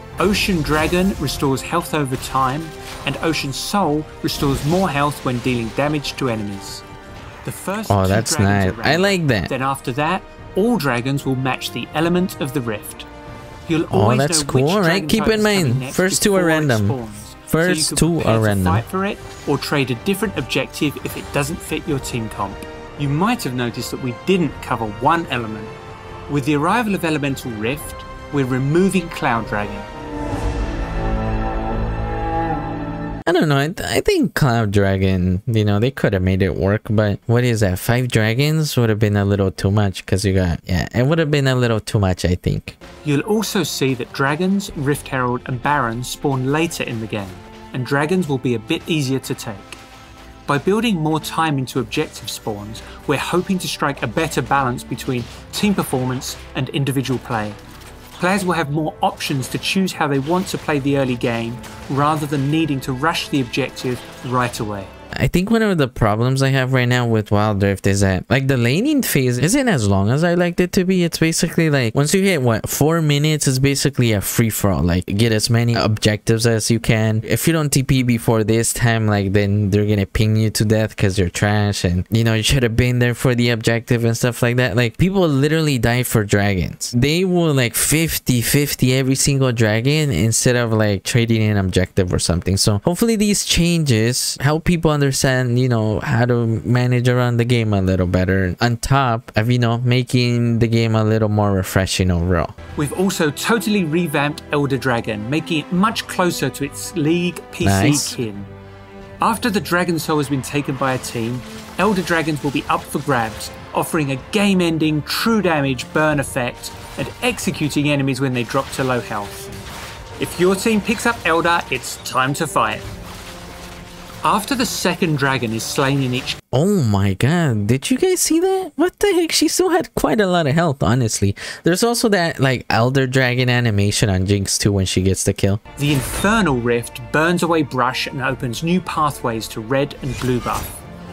Ocean Dragon restores health over time, and Ocean Soul restores more health when dealing damage to enemies. The first Oh, that's nice. are I like that. Then after that, all dragons will match the element of the rift. You'll Oh, always that's know cool. which Alright, keep in mind, first two are random. First so two are random. Fight for it, or trade a different objective if it doesn't fit your team comp. You might have noticed that we didn't cover one element. With the arrival of Elemental Rift, we're removing Cloud Dragon. I don't know. I, th- I think Cloud Dragon, you know, they could have made it work, but what is that? Five dragons would have been a little too much because you got, yeah, it would have been a little too much, I think. You'll also see that dragons, Rift Herald, and Barons spawn later in the game, and dragons will be a bit easier to take. By building more time into objective spawns, we're hoping to strike a better balance between team performance and individual play. Players will have more options to choose how they want to play the early game rather than needing to rush the objective right away. I think one of the problems I have right now with Wild Rift is that like the laning phase isn't as long as I liked it to be. It's basically like once you hit what four minutes, it's basically a free for all. Like get as many objectives as you can. If you don't TP before this time, like then they're gonna ping you to death because you're trash and you know you should have been there for the objective and stuff like that. Like people literally die for dragons. They will like 50 50 every single dragon instead of like trading an objective or something. So hopefully these changes help people understand, you know, how to manage around the game a little better. On top of, you know, making the game a little more refreshing overall. We've also totally revamped Elder Dragon, making it much closer to its League PC Nice. kin. After the Dragon Soul has been taken by a team, Elder Dragons will be up for grabs, offering a game ending, true damage burn effect and executing enemies when they drop to low health. If your team picks up Elder, it's time to fight. After the second dragon is slain in each Oh my god, did you guys see that? What the heck? She still had quite a lot of health, honestly. There's also that like Elder Dragon animation on Jinx too when she gets the kill. The Infernal Rift burns away brush and opens new pathways to red and blue buff.